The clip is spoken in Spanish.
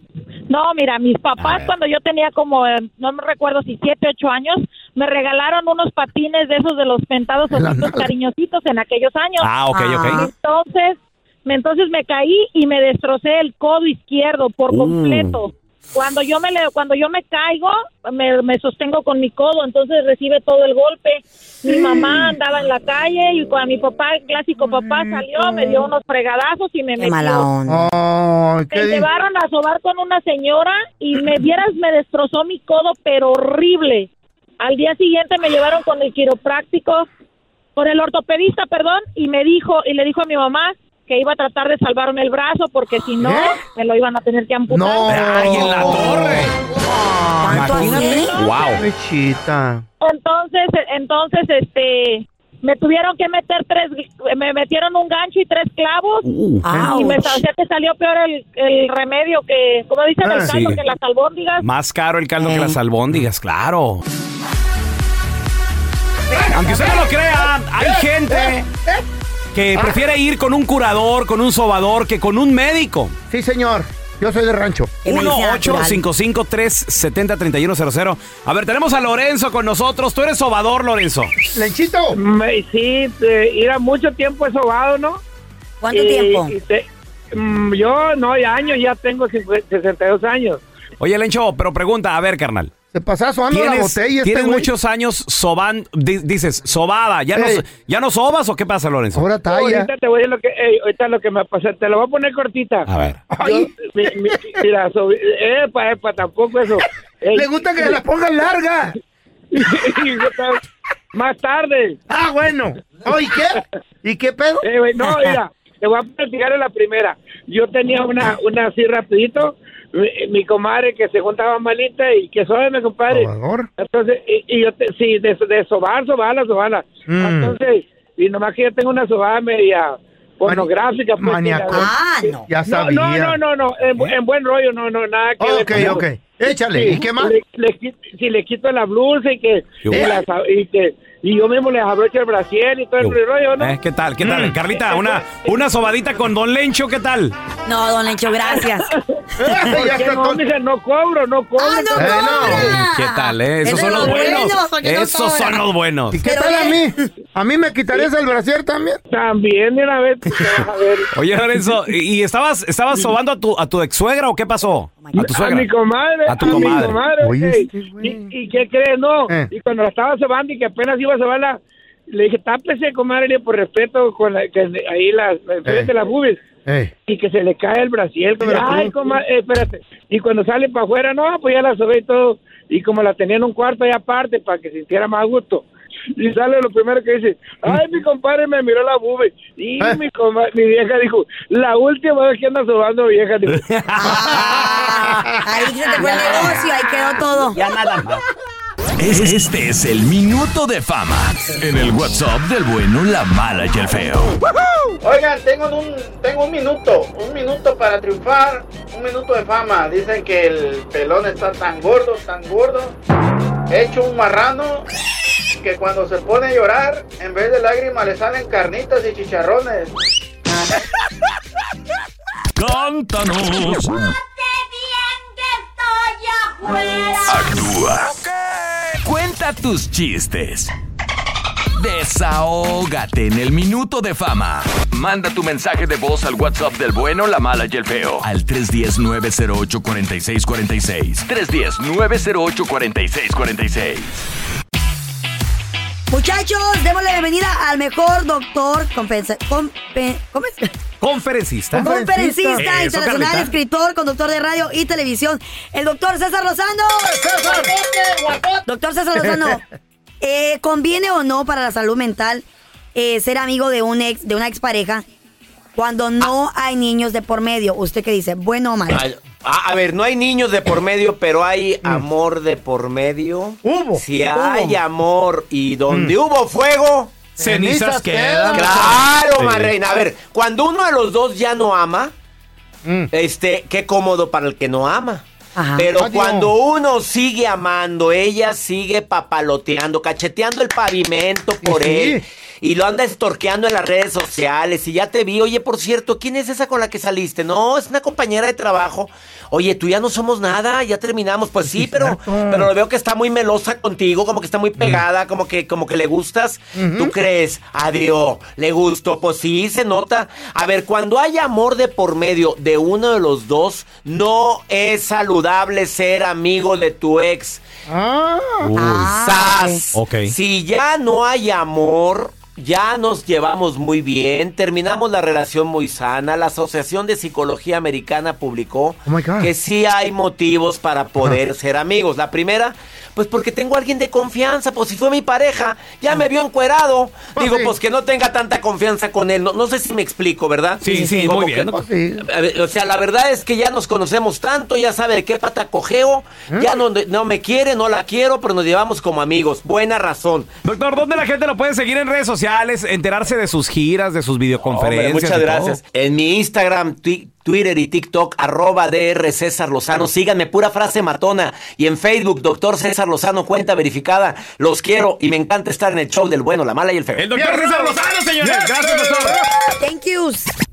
No, mira, mis papás cuando yo tenía como, eh, no me recuerdo si siete, ocho años, me regalaron unos patines de esos de los pentados En la ositos nalga. cariñositos en aquellos años. Ah, ok, ok. Ah. Entonces, me, entonces me caí y me destrocé el codo izquierdo por Uh. completo. Cuando yo me le- cuando yo me caigo, me, me sostengo con mi codo, entonces recibe todo el golpe. Mi mamá andaba en la calle y cuando mi papá, el clásico papá, salió, me dio unos fregadazos y me metió. Ay, Me ¿qué di- llevaron a sobar con una señora y me vieras, me destrozó mi codo, pero horrible. Al día siguiente me llevaron con el quiropráctico, con el ortopedista, perdón, y me dijo, y le dijo a mi mamá que iba a tratar de salvarme el brazo porque si no, ¿Eh? me lo iban a tener que amputar. ¡Ay, en la torre! Ah, Imagínate. ¡Wow! Chita. Entonces, e, entonces, este, me tuvieron que meter tres, me metieron un gancho y tres clavos Uh, y me ouch. sal- ya te salió peor el, el remedio que, como dicen Ah, el caldo, sí. que las albóndigas. Más caro el Eh. caldo que las albóndigas, claro. Aunque usted no lo crea, hay Eh. gente Ah. que prefiere ir con un curador, con un sobador, que con un médico. Sí, señor. Yo soy de rancho. 1-855-370-3100. A ver, tenemos a Lorenzo con nosotros. Tú eres sobador, Lorenzo. ¡Lenchito! Sí, te- era mucho tiempo he sobado, ¿no? ¿Cuánto tiempo? te- mm, yo, no, de años, ya tengo 50 62 años. Oye, Lencho, pero pregunta, a ver, carnal. Se pasás sobando la ¿Tienes, botella este tienes güey. muchos años sobando, dices, sobada, ¿ya, no, Ey. ¿ya no sobas o qué pasa, Lorenzo? Ahora Ahorita te voy a decir lo que, ey, ahorita lo que me pasó, te lo voy a poner cortita. A ver. Yo- mi- mi- mira, so- epa, epa, tampoco eso. Le gusta que la pongan larga. Más tarde. Eh, Ah, bueno. ¿Y qué? ¿Y qué pedo? no, mira, te voy a platicar en la primera. Yo tenía una, una así rapidito, mi, mi comadre que se juntaba malita y que suave, mi compadre. Entonces, y, y yo, te- sí, de, de sobar, sobarla, sobarla. Mm. Entonces, y nomás que yo tengo una sobada media pornográfica. pues, Maníaco. que la- Ah, que- no. Ya sabía. ¿Eh? No, no, no, no, en, bu- en buen rollo, no, no, nada que Ok, ver. ok. Échale, ¿y qué más? Le- le qui- si le quito la blusa y que... Yo. y la- y que- y yo mismo les abrocho el brasier y todo el rollo, ¿no? Mm. Eh, ¿Qué tal? ¿Qué tal? Carlita, una, una sobadita con Don Lencho, ¿qué tal? No, don Lencho, gracias. Ah, Ya está no, mija, no cobro, no cobro. Eh, no. ¿Qué tal? eh? Esos Ah, son Es de los los buenos. buenos, porque no Esos sobra. son los buenos. ¿Y qué tal a mí? ¿A mí me quitarías el brasier también? También, mira, a ver. Oye, Lorenzo, ¿y, y estabas, estabas sobando a tu, a tu ex suegra o qué Oh pasó? A tu A suegra. mi comadre, A tu mi comadre. Oye, ey. ¿Y, y qué crees? No. Eh. Y cuando la estaba sobando y que apenas iba a sobarla, le dije, tápese, comadre, le- por respeto, con la, que ahí las, enfrente Eh. las bubis. Y que se le cae el brasier. comadre. Pero tú- Ay, comadre, eh, espérate. Y cuando sale para afuera, no, pues ya la sobé y todo. Y como la tenía en un cuarto ahí aparte para que sintiera más gusto. Y sale lo primero que dice, ay, mi compadre me miró la bube. Y mi, coma- mi vieja dijo, la última vez que anda sobando vieja. Dijo, Ahí se te fue el negocio, ahí quedó todo. Ya nada más. Es- Este es el minuto de fama en el WhatsApp del bueno, la mala y el feo. Oigan, tengo un, tengo un minuto, un minuto para triunfar, un minuto de fama. Dicen que el pelón está tan gordo, tan gordo, hecho un marrano, que cuando se pone a llorar, en vez de lágrimas le salen carnitas y chicharrones. Cántanos. Actúa. Cuenta tus chistes. Desahógate en el minuto de fama. Manda tu mensaje de voz al WhatsApp del bueno, la mala y el feo. Al 310-908-4646. 310-908-4646. Muchachos, démosle la bienvenida al mejor doctor compensa- compe- ¿cómo es? Conferencista. Conferencista Eso, internacional, Carlita. escritor, conductor de radio y televisión, el doctor César Lozano. Doctor César Lozano, eh, ¿conviene o no para la salud mental eh, ser amigo de un ex, de una expareja cuando no hay niños de por medio? ¿Usted qué dice? Bueno o malo. Ay, ah, A, a ver, no hay niños de por medio, pero hay Mm. amor de por medio. Hubo. Si hay amor y donde hubo fuego, Mm. Cenizas quedan. Claro, Sí. Marreina. A ver, cuando uno de los dos ya no ama, Mm. este, qué cómodo para el que no ama. Pero Adiós. cuando uno sigue amando, ella sigue papaloteando, cacheteando el pavimento por él y lo anda estorqueando en las redes sociales. Y ya te vi, oye, por cierto, ¿quién es esa con la que saliste? No, es una compañera de trabajo. Oye, tú ya no somos nada, ya terminamos. Pues sí, pero, pero lo veo que está muy melosa contigo, como que está muy pegada, como que, como que le gustas. ¿Tú crees? Adiós, le gusto. Pues sí, se nota. A ver, cuando hay amor de por medio de uno de los dos, no es saludable ser amigo de tu ex. ¡Sas! Ok. Si ya no hay amor, ya nos llevamos muy bien, terminamos la relación muy sana. La Asociación de Psicología Americana publicó Oh, my God. que sí hay motivos para poder ser amigos. La primera, pues porque tengo a alguien de confianza, pues si fue mi pareja, Ah. ya me vio encuerado. Digo, pues que no tenga tanta confianza con él. No, no sé si me explico, ¿verdad? Sí, sí, Como muy que- bien. a ver, O sea, la verdad es que ya nos conocemos tanto, ya sabe de qué pata cojeo, ya no, no me quiere, no la quiero, pero nos llevamos como amigos. Buena razón. Doctor, ¿dónde la gente lo puede seguir en redes sociales? Enterarse de sus giras, de sus videoconferencias. Hombre, muchas y todo? gracias. En mi Instagram, twi- Twitter y TikTok, arroba DR César Lozano. Síganme, pura frase matona. Y en Facebook, doctor César Lozano, cuenta verificada. Los quiero y me encanta estar en el show del bueno, la mala y el feo. El doctor César Lozano, señores. Gracias, doctor. Thank yous.